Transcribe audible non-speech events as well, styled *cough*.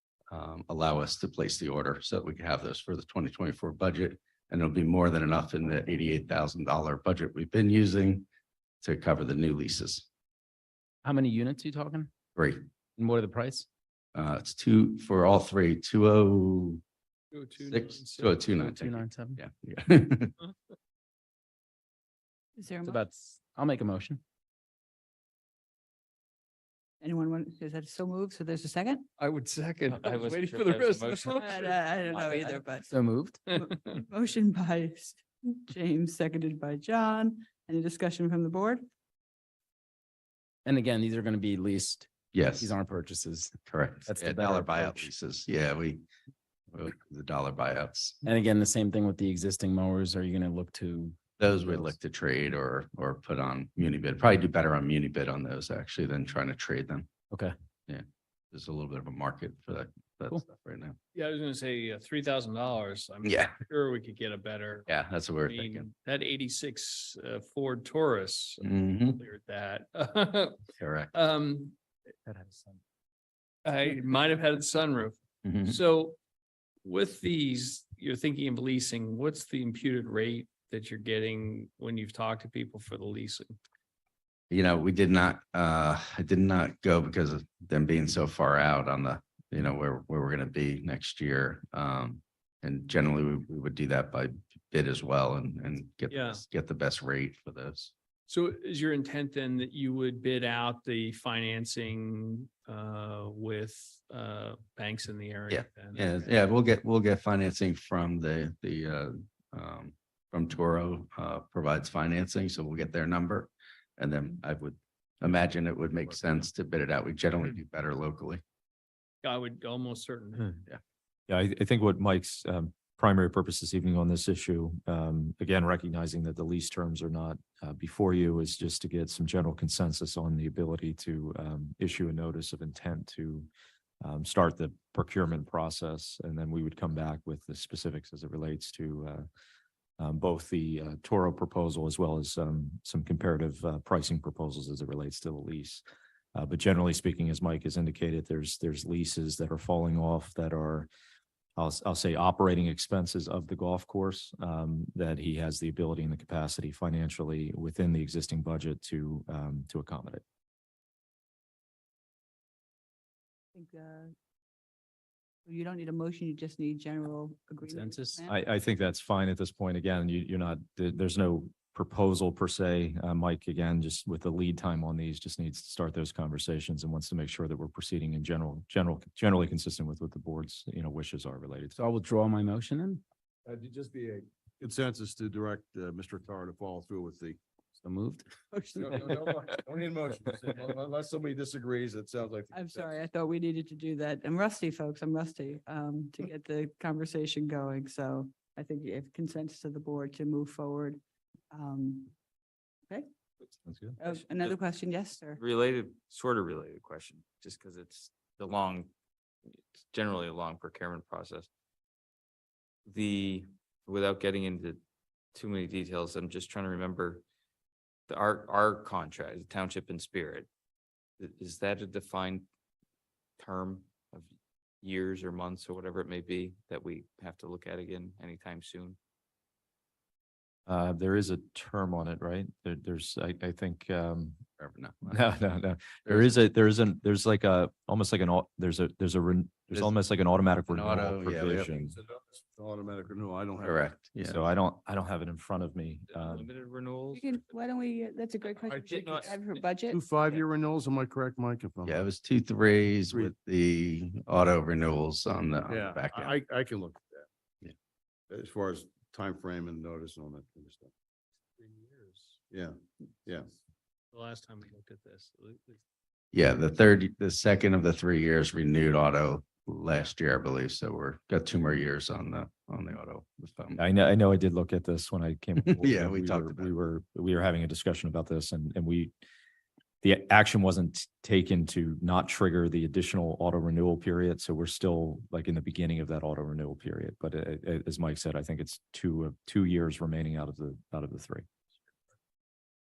um, allow us to place the order so that we can have this for the twenty twenty-four budget. And it'll be more than enough in the eighty-eight thousand dollar budget we've been using to cover the new leases. How many units are you talking? Great. And what are the price? Uh, it's two for all three, two oh six, two oh two nine. Two nine seven. Yeah, yeah. *laughs* Is there, a It's mo- about, s- I'll make a motion. anyone want, is that so moved? So there's a second? I would second. I I was wasn't waiting sure for if the there was rest a of the I motion. motion. I don't My know bad. either, but So *laughs* moved. motion by s- James, seconded by John. Any discussion from the board? And again, these are going to be leased. Yes, These aren't purchases. correct. That's the Yeah, Dollar better buyout approach. leases. Yeah, we, we look at the dollar buyouts. And again, the same thing with the existing mowers. Are you going to look to? Those we Those. look to trade or, or put on muni bid. Probably do better on muni bid on those actually than trying to trade them. Okay. Yeah. There's a little bit of a market for that, that Cool. stuff right now. Yeah, I was gonna say three thousand dollars. I'm Yeah. sure we could get a better. Yeah, that's what we I we're thinking. mean, that eighty-six uh, Ford Taurus Mhm, cleared that. *laughs* correct. Um, I might have had a sunroof. Mhm. So with these, you're thinking of leasing, what's the imputed rate that you're getting when you've talked to people for the leasing? You know, we did not, uh, I did not go because of them being so far out on the, you know, where, where we're gonna be next year. Um, and generally we, we would do that by bid as well and, and get, the Yeah. best- get the best rate for those. So is your intent then that you would bid out the financing uh with uh banks in the area? then? Yeah, Okay. yeah, we'll get, we'll get financing from the, the, uh, um, from Toro, uh, provides financing, so we'll get their number. And then I would imagine it would make sense to bid it out. We generally do better locally. I would almost certainly. Hmm. Yeah, I, I think what Mike's um, primary purpose this evening on this issue, um, again, recognizing that the lease terms are not uh, before you, is just to get some general consensus on the ability to um, issue a notice of intent to um, start the procurement process, and then we would come back with the specifics as it relates to uh, um, both the uh, Toro proposal as well as um, some comparative uh, pricing proposals as it relates to the lease. Uh, But generally speaking, as Mike has indicated, there's, there's leases that are falling off that are I'll, s- I'll say operating expenses of the golf course, um, that he has the ability and the capacity financially within the existing budget to, um, to accommodate. I think, uh, You don't need a motion, you just need general agreement. with Consensus? the plan. I, I think that's fine at this point. Again, you, you're not, there, there's no proposal per se. Uh, Mike, again, just with the lead time on these, just needs to start those conversations and wants to make sure that we're proceeding in general, general, generally consistent with what the board's, you know, wishes are related. to. So I will draw my motion then. Uh, It'd just be a consensus to direct uh, Mr. Carr to follow through with the. So moved. No, no, *laughs* no, no, Don't need a motion. Unless somebody disagrees, it sounds like. the I'm sorry, I consensus. thought we needed to do that. I'm rusty, folks, I'm rusty, um, to get the conversation going, so I think if consensus of the board to move forward. Um, Sounds good. oh, Yes, another yes. question, yes, sir? Related, sort of related question, just because it's the long, it's generally a long procurement process. The, without getting into too many details, I'm just trying to remember the, our, our contract, the Township and Spirit. i- Is that a defined term of years or months or whatever it may be that we have to look at again anytime soon? Uh, there is a term on it, right? There, there's, I, I think, um, *laughs* Or no, no, no, no. There is a, there isn't, there's like a, almost like an, au- there's a, there's a, ren- there's There's almost like an automatic an auto, renewal yeah, we have- provision. It's an Automatic renewal. I don't have. Correct, yeah. So I don't, I don't have it in front of me. Um, Limited renewals? We can, why don't we, uh, that's a great question. did We can not- Have her budget. Two five-year renewals, am I correct, Mike? If I'm- Yeah, it was two threes Three. with the auto renewals on the, on the Yeah, back end. I, I can look at that. Yeah. As far as time frame and notice and all that kind of stuff. Three years. Yeah, yeah. The last time we looked at this. it- it- Yeah, the third, the second of the three years renewed auto last year, I believe. So we're got two more years on the, on the auto. if I'm- I know, I know I did look at this when I *laughs* came. well, Um, Yeah, when we talked were- about We it. were, we were having a discussion about this and, and we, the action wasn't taken to not trigger the additional auto renewal period. So we're still like in the beginning of that auto renewal period. But uh, uh, as Mike said, I think it's two, of two years remaining out of the, out of the three.